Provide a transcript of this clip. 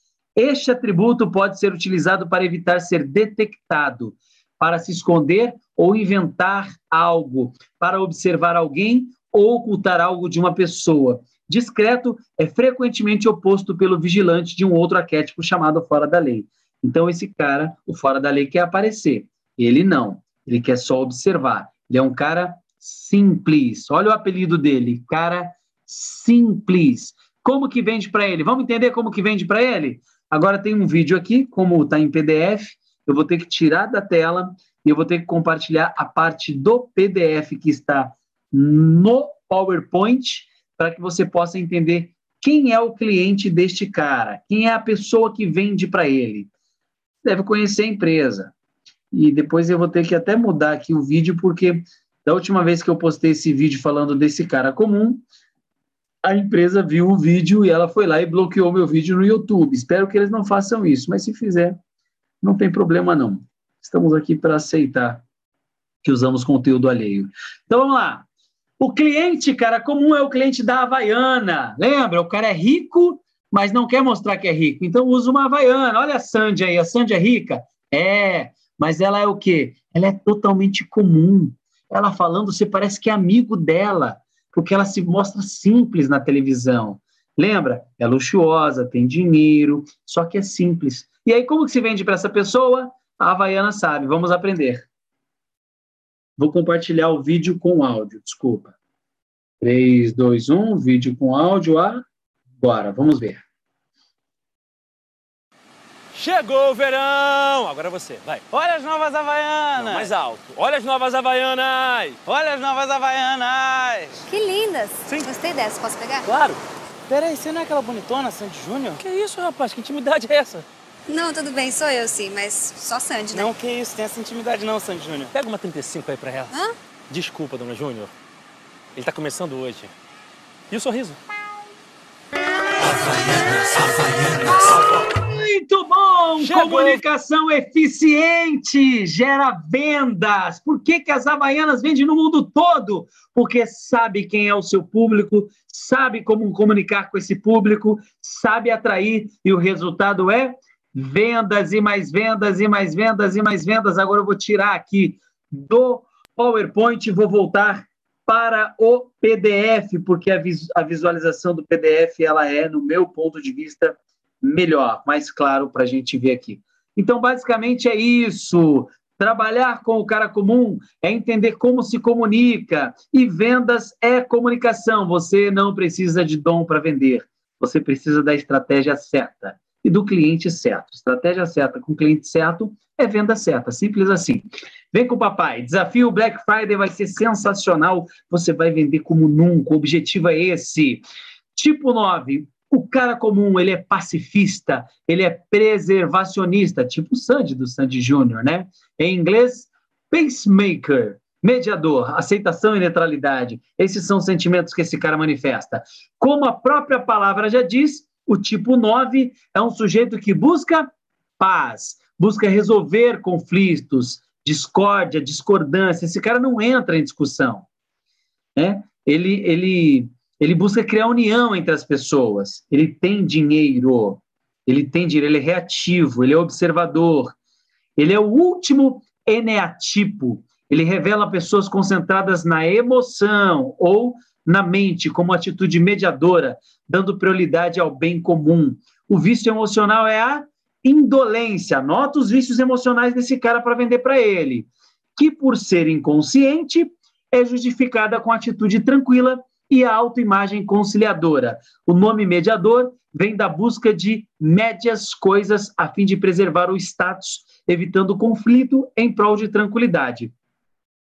Este atributo pode ser utilizado para evitar ser detectado, para se esconder ou inventar algo, para observar alguém ou ocultar algo de uma pessoa. Discreto é frequentemente oposto pelo vigilante de um outro arquétipo chamado fora da lei. Então, esse cara, o fora da lei, quer aparecer. Ele não. Ele quer só observar. Ele é um cara simples. Olha o apelido dele, cara simples. Como que vende para ele? Vamos entender como que vende para ele? Agora tem um vídeo aqui, como está em PDF, eu vou ter que tirar da tela e eu vou ter que compartilhar a parte do PDF que está no PowerPoint para que você possa entender quem é o cliente deste cara, quem é a pessoa que vende para ele. Deve conhecer a empresa. E depois eu vou ter que até mudar aqui o vídeo, porque da última vez que eu postei esse vídeo falando desse cara comum, a empresa viu o vídeo e ela foi lá e bloqueou meu vídeo no YouTube. Espero que eles não façam isso, mas se fizer, não tem problema não. Estamos aqui para aceitar que usamos conteúdo alheio. Então vamos lá. O cliente, cara, comum é o cliente da Havaiana. Lembra? O cara é rico, mas não quer mostrar que é rico. Então usa uma Havaiana. Olha a Sandy aí. A Sandy é rica? É, mas ela é o quê? Ela é totalmente comum. Ela falando, você parece que é amigo dela porque ela se mostra simples na televisão. Lembra? É luxuosa, tem dinheiro, só que é simples. E aí, como que se vende para essa pessoa? A Havaiana sabe. Vamos aprender. Vou compartilhar o vídeo com áudio, desculpa. 3, 2, 1, vídeo com áudio Bora, vamos ver. Chegou o verão! Agora você, vai. Olha as novas Havaianas! Não, mais alto. Olha as novas Havaianas! Olha as novas Havaianas! Que lindas! Sim. Gostei dessa, posso pegar? Claro. Peraí, você não é aquela bonitona, Sandy Júnior? Que isso, rapaz? Que intimidade é essa? Não, tudo bem, sou eu sim, mas só Sandy, né? Não, que isso, tem essa intimidade não, Sandy Júnior. Pega uma 35 aí pra ela. Hã? Desculpa, dona Júnior. Ele tá começando hoje. E o sorriso? Muito bom! Chegou. Comunicação eficiente gera vendas. Por que, que as Havaianas vendem no mundo todo? Porque sabe quem é o seu público, sabe como comunicar com esse público, sabe atrair e o resultado é vendas e mais vendas e mais vendas e mais vendas. Agora eu vou tirar aqui do PowerPoint e vou voltar para o PDF, porque a, vis a visualização do PDF ela é, no meu ponto de vista, melhor, mais claro para a gente ver aqui. Então, basicamente é isso. Trabalhar com o cara comum é entender como se comunica. E vendas é comunicação. Você não precisa de dom para vender. Você precisa da estratégia certa e do cliente certo. Estratégia certa com cliente certo é venda certa, simples assim. Vem com o papai. Desafio Black Friday vai ser sensacional. Você vai vender como nunca. O objetivo é esse. Tipo 9. O cara comum, ele é pacifista, ele é preservacionista, tipo o Sandy do Sandy Júnior, né? Em inglês, pacemaker, mediador, aceitação e neutralidade. Esses são os sentimentos que esse cara manifesta. Como a própria palavra já diz, o tipo 9 é um sujeito que busca paz, busca resolver conflitos, discórdia, discordância. Esse cara não entra em discussão. Né? Ele, ele, ele busca criar união entre as pessoas. Ele tem dinheiro, ele tem dinheiro, ele é reativo, ele é observador. Ele é o último eneatipo. Ele revela pessoas concentradas na emoção ou na mente, como atitude mediadora, dando prioridade ao bem comum. O vício emocional é a indolência. Anota os vícios emocionais desse cara para vender para ele, que por ser inconsciente é justificada com atitude tranquila e a autoimagem conciliadora. O nome mediador vem da busca de médias coisas a fim de preservar o status, evitando conflito em prol de tranquilidade.